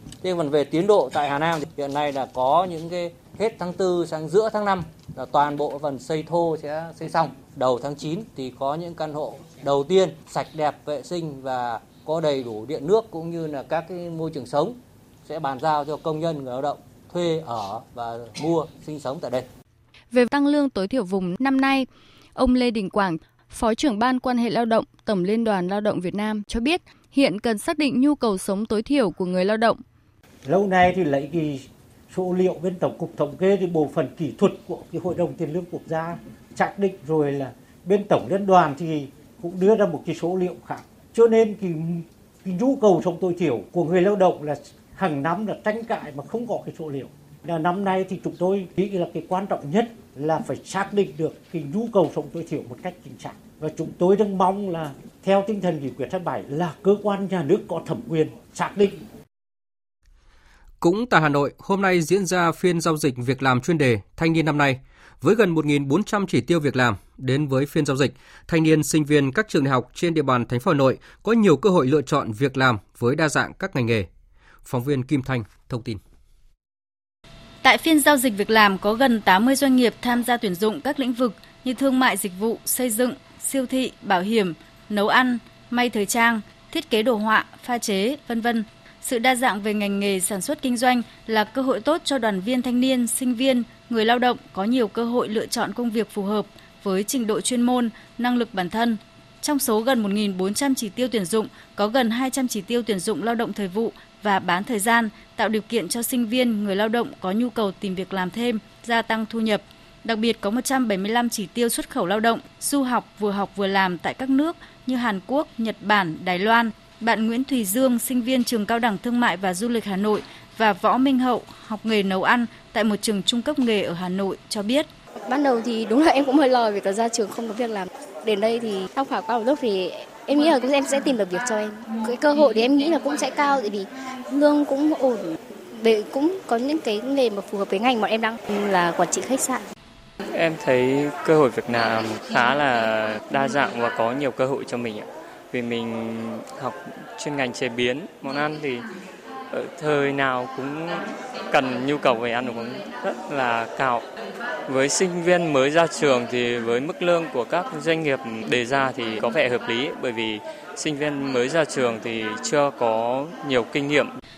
Thế còn về tiến độ tại Hà Nam thì hiện nay là có những cái hết tháng 4 sang giữa tháng 5 là toàn bộ phần xây thô sẽ xây xong. Đầu tháng 9 thì có những căn hộ đầu tiên sạch đẹp vệ sinh và có đầy đủ điện nước cũng như là các cái môi trường sống sẽ bàn giao cho công nhân người lao động thuê ở và mua sinh sống tại đây. Về tăng lương tối thiểu vùng năm nay, ông Lê Đình Quảng, Phó trưởng ban quan hệ lao động Tổng Liên đoàn Lao động Việt Nam cho biết hiện cần xác định nhu cầu sống tối thiểu của người lao động. Lâu nay thì lấy cái số liệu bên Tổng cục Thống kê thì bộ phận kỹ thuật của cái Hội đồng Tiền lương Quốc gia xác định rồi là bên Tổng Liên đoàn thì cũng đưa ra một cái số liệu khác. Cho nên cái, cái nhu cầu sống tối thiểu của người lao động là hàng năm là tranh cãi mà không có cái số liệu. Là năm nay thì chúng tôi nghĩ là cái quan trọng nhất là phải xác định được cái nhu cầu sống tối thiểu một cách chính xác. Và chúng tôi đang mong là theo tinh thần nghị quyết 27 là cơ quan nhà nước có thẩm quyền xác định cũng tại Hà Nội, hôm nay diễn ra phiên giao dịch việc làm chuyên đề Thanh niên năm nay với gần 1.400 chỉ tiêu việc làm. Đến với phiên giao dịch, thanh niên sinh viên các trường đại học trên địa bàn thành phố Hà Nội có nhiều cơ hội lựa chọn việc làm với đa dạng các ngành nghề. Phóng viên Kim Thanh thông tin. Tại phiên giao dịch việc làm có gần 80 doanh nghiệp tham gia tuyển dụng các lĩnh vực như thương mại dịch vụ, xây dựng, siêu thị, bảo hiểm, nấu ăn, may thời trang, thiết kế đồ họa, pha chế, vân vân. Sự đa dạng về ngành nghề sản xuất kinh doanh là cơ hội tốt cho đoàn viên thanh niên, sinh viên, người lao động có nhiều cơ hội lựa chọn công việc phù hợp với trình độ chuyên môn, năng lực bản thân. Trong số gần 1.400 chỉ tiêu tuyển dụng, có gần 200 chỉ tiêu tuyển dụng lao động thời vụ và bán thời gian, tạo điều kiện cho sinh viên, người lao động có nhu cầu tìm việc làm thêm, gia tăng thu nhập. Đặc biệt có 175 chỉ tiêu xuất khẩu lao động, du học vừa học vừa làm tại các nước như Hàn Quốc, Nhật Bản, Đài Loan, bạn Nguyễn Thùy Dương, sinh viên trường Cao đẳng Thương mại và Du lịch Hà Nội và Võ Minh Hậu, học nghề nấu ăn tại một trường trung cấp nghề ở Hà Nội cho biết. Ban đầu thì đúng là em cũng hơi lo vì cả ra trường không có việc làm. Đến đây thì học khảo qua một lúc thì em nghĩ là cũng em sẽ tìm được việc cho em. Cái cơ hội thì em nghĩ là cũng sẽ cao tại vì lương cũng ổn. Để cũng có những cái nghề mà phù hợp với ngành mà em đang là quản trị khách sạn. Em thấy cơ hội việc làm khá là đa dạng và có nhiều cơ hội cho mình ạ vì mình học chuyên ngành chế biến, món ăn thì ở thời nào cũng cần nhu cầu về ăn uống rất là cao. Với sinh viên mới ra trường thì với mức lương của các doanh nghiệp đề ra thì có vẻ hợp lý, bởi vì sinh viên mới ra trường thì chưa có nhiều kinh nghiệm.